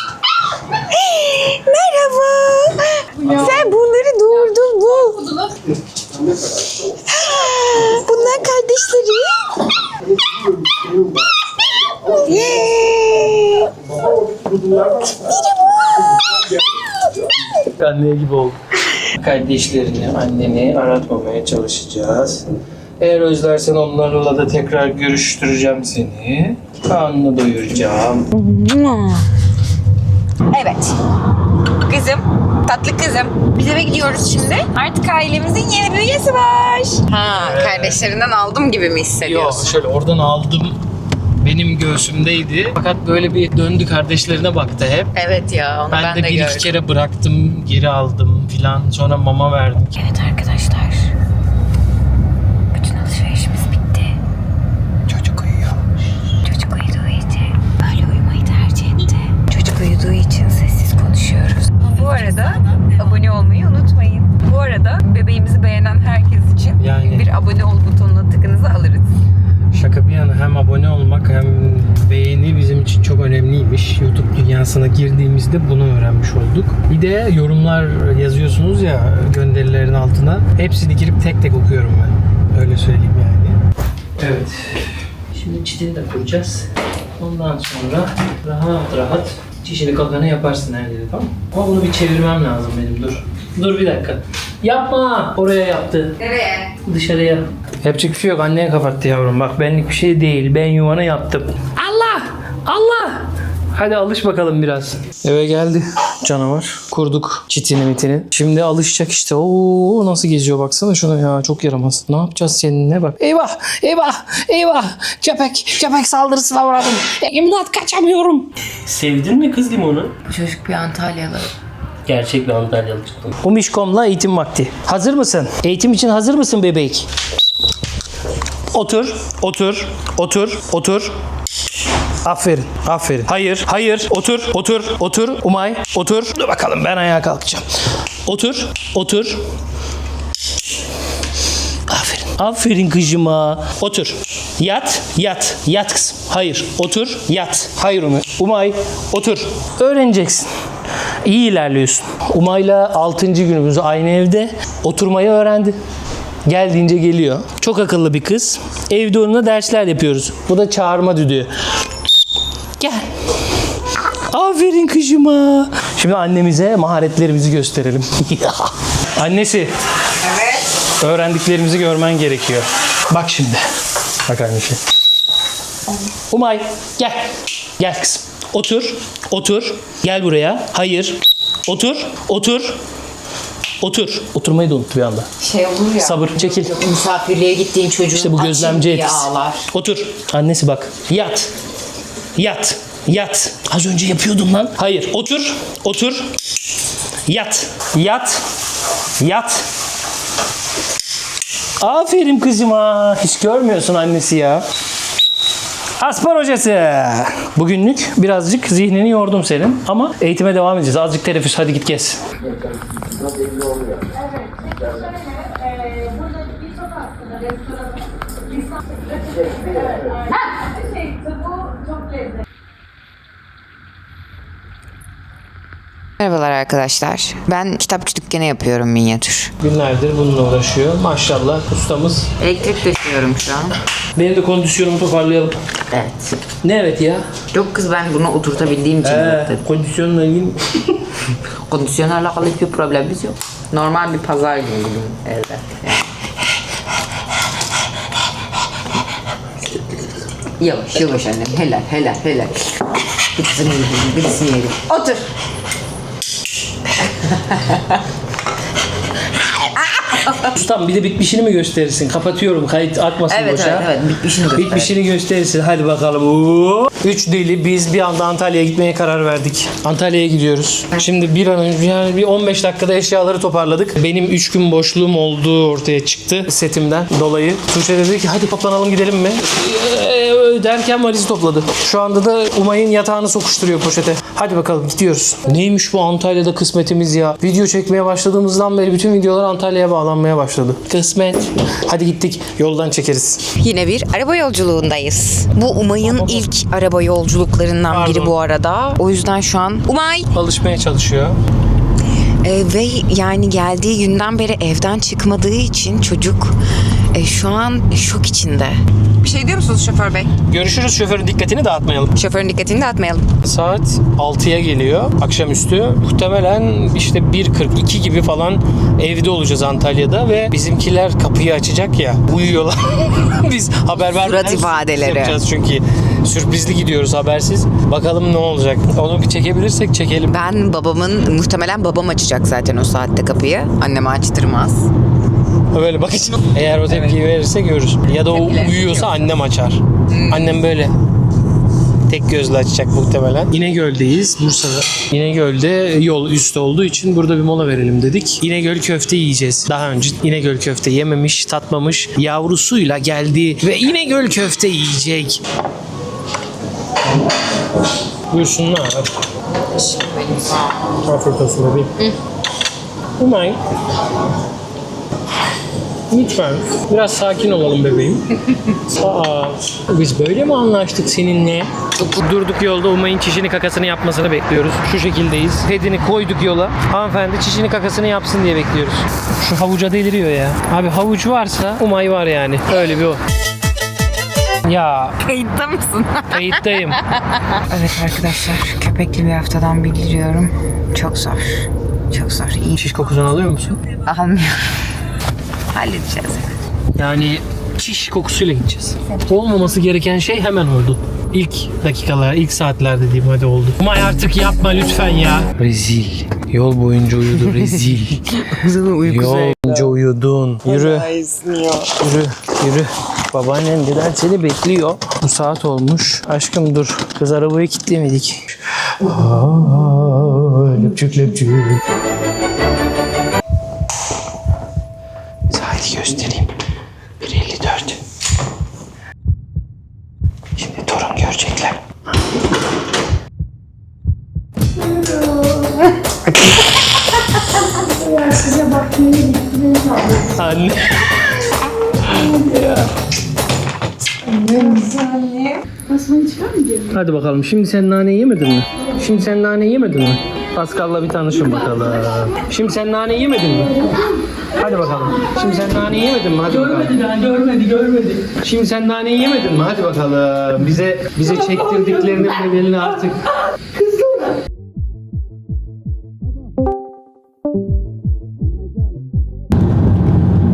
Merhaba. Sen bunları doğurdun bu. Bunlar kardeşleri. Yeah. Anneye gibi oldu. Kardeşlerini, anneni aratmamaya çalışacağız. Eğer özlersen onlarla da tekrar görüştüreceğim seni. Karnını doyuracağım. Evet. Kızım, tatlı kızım. Biz eve gidiyoruz şimdi. Artık ailemizin yeni bir üyesi var. Ha, kardeşlerinden aldım gibi mi Yok hissediyorsun? şöyle oradan aldım. Benim göğsümdeydi. Fakat böyle bir döndü kardeşlerine baktı hep. Evet ya, onu Ben, ben, de, de, bir gördüm. iki kere bıraktım, geri aldım filan. Sonra mama verdim. Evet arkadaşlar. Bütün alışverişimiz bitti. Çocuk uyuyor. Çocuk uyuduğu için böyle uyumayı tercih etti. Çocuk uyuduğu için sessiz konuşuyoruz. Bu arada abone olmayı unutmayın. Bu arada bebeğimizi beğenen herkes için Yani. bir abone ol butonuna tıkınızı alırız. Şaka bir yana hem abone olmak hem beğeni bizim için çok önemliymiş. YouTube dünyasına girdiğimizde bunu öğrenmiş olduk. Bir de yorumlar yazıyorsunuz ya gönderilerin altına. Hepsini girip tek tek okuyorum ben. Öyle söyleyeyim yani. Evet. Şimdi çitini de koyacağız. Ondan sonra rahat rahat çişini kakanı yaparsın her yere tamam? Ama bunu bir çevirmem lazım benim dur. Dur bir dakika. Yapma. Oraya yaptı. Nereye? Dışarıya. Yapacak bir şey yok. Anneye kapattı yavrum. Bak benlik bir şey değil. Ben yuvanı yaptım. Allah! Allah! Hadi alış bakalım biraz. Eve geldi canavar. Kurduk çitini mitini. Şimdi alışacak işte. Oo nasıl geziyor baksana şuna ya. Çok yaramaz. Ne yapacağız seninle bak. Eyvah! Eyvah! Eyvah! Köpek! Köpek saldırısına uğradım. İmdat kaçamıyorum. Sevdin mi kız limonu? Bu çocuk bir Antalyalı. Gerçek bir Antalyalı çıktım. Umişkom'la eğitim vakti. Hazır mısın? Eğitim için hazır mısın bebek? Otur, otur, otur, otur. Aferin, aferin. Hayır, hayır. Otur, otur, otur. Umay, otur. Dur bakalım ben ayağa kalkacağım. Otur, otur. Aferin. Aferin kızıma. Otur. Yat, yat. Yat kızım. Hayır. Otur, yat. Hayır Umay. Umay, otur. Öğreneceksin. İyi ilerliyorsun. Umay'la 6. günümüz aynı evde. Oturmayı öğrendi. Geldiğince geliyor. Çok akıllı bir kız. Evde onunla dersler yapıyoruz. Bu da çağırma düdüğü. Gel. Aferin kızıma. Şimdi annemize maharetlerimizi gösterelim. Annesi. Evet. Öğrendiklerimizi görmen gerekiyor. Bak şimdi. Bak annesi. Umay gel. Gel kızım. Otur. Otur. Gel buraya. Hayır. Otur. Otur. Otur. Oturmayı da unuttu bir anda. Şey olur ya. Sabır. Çekil. Misafirliğe gittiğin çocuğun İşte bu gözlemci etkisi. ağlar. Otur. Annesi bak. Yat. Yat. Yat. Az önce yapıyordun lan. Hayır. Otur. Otur. Yat. Yat. Yat. Aferin kızıma. Hiç görmüyorsun annesi ya. Aspar hocası. Bugünlük birazcık zihnini yordum senin. Ama eğitime devam edeceğiz. Azıcık teneffüs hadi git gez. Merhabalar arkadaşlar. Ben kitapçı dükkanı yapıyorum minyatür. Günlerdir bununla uğraşıyor. Maşallah ustamız. Elektrik döşüyorum şu an. Benim de kondisyonumu toparlayalım. Evet. Ne evet ya? Yok kız ben bunu oturtabildiğim için Ee, yaptım. kondisyonla ilgili Kondisyonla alakalı hiçbir problemimiz yok. Normal bir pazar günü bugün evde. Yavaş yavaş annem. Helal helal helal. Birisini yedim, birisini yedim. Otur. Ustam bir de bitmişini mi gösterirsin? Kapatıyorum kayıt akmasın Evet boşa. evet evet bitmişini göster. Bitmişini gösterirsin. Hadi bakalım. Oo. Üç deli biz bir anda Antalya'ya gitmeye karar verdik. Antalya'ya gidiyoruz. Şimdi bir an önce yani bir 15 dakikada eşyaları toparladık. Benim 3 gün boşluğum olduğu ortaya çıktı setimden dolayı. Tuğçe dedi ki hadi toplanalım gidelim mi? Ee, derken valizi topladı. Şu anda da Umay'ın yatağını sokuşturuyor poşete. Hadi bakalım gidiyoruz. Neymiş bu Antalya'da kısmetimiz ya? Video çekmeye başladığımızdan beri bütün videolar Antalya'ya bağlanmaya başladı. Kısmet. Hadi gittik. Yoldan çekeriz. Yine bir araba yolculuğundayız. Bu Umay'ın ilk araba yolculuklarından biri Pardon. bu arada. O yüzden şu an Umay Alışmaya çalışıyor. e, ve yani geldiği günden beri evden çıkmadığı için çocuk e, şu an şok içinde. Bir şey diyor musunuz şoför bey? Görüşürüz şoförün dikkatini dağıtmayalım. Şoförün dikkatini dağıtmayalım. Saat 6'ya geliyor akşamüstü. Muhtemelen işte 1.42 gibi falan evde olacağız Antalya'da ve bizimkiler kapıyı açacak ya uyuyorlar. Biz haber vermeden Surat ifadeleri. yapacağız çünkü sürprizli gidiyoruz habersiz. Bakalım ne olacak. Onu çekebilirsek çekelim. Ben babamın muhtemelen babam açacak zaten o saatte kapıyı. Annem açtırmaz. Böyle bakacağım. Eğer o tepkiyi verirse görürüz. Ya da o Tepkiler uyuyorsa annem açar. Annem böyle tek gözle açacak muhtemelen. İnegöl'deyiz Bursa'da. İnegöl'de yol üstü olduğu için burada bir mola verelim dedik. İnegöl köfte yiyeceğiz. Daha önce İnegöl köfte yememiş, tatmamış. Yavrusuyla geldi ve İnegöl köfte yiyecek. Buyursunlar. Afiyet olsun bebeğim. Umay. Lütfen biraz sakin olalım bebeğim. Aa, biz böyle mi anlaştık seninle? Durduk yolda Umay'ın çişini kakasını yapmasını bekliyoruz. Şu şekildeyiz. Pedini koyduk yola. Hanımefendi çişini kakasını yapsın diye bekliyoruz. Şu havuca deliriyor ya. Abi havuç varsa Umay var yani. Öyle bir o. Ya Kayıtta mısın? kayıttayım. evet arkadaşlar köpekli bir haftadan bildiriyorum. Çok zor. Çok zor. İyi. Şiş kokusunu alıyor musun? Almıyorum. Halledeceğiz. Yani şiş kokusuyla gideceğiz. Olmaması gereken şey hemen oldu. İlk dakikalar, ilk saatler dediğim hadi oldu. Ama artık yapma lütfen ya. Rezil. Yol boyunca uyudu rezil. Yol boyunca uyudun. Yürü. Yürü. Yürü. Babaannen deden seni bekliyor. Bu saat olmuş. Aşkım dur. Kız arabayı kilitlemedik. Aa, löpçük löpçük. Anne. Basmayı çıkarmayacağım. Hadi bakalım. Şimdi sen nane yemedin mi? Şimdi sen nane yemedin mi? Pascal'la bir tanışın bakalım. Şimdi sen nane yemedin mi? Hadi bakalım. Şimdi sen nane yemedin mi? Hadi bakalım. Görmedi görmedi görmedi. Şimdi sen nane yemedin mi? Hadi bakalım. Bize bize çektirdiklerinin bedelini artık.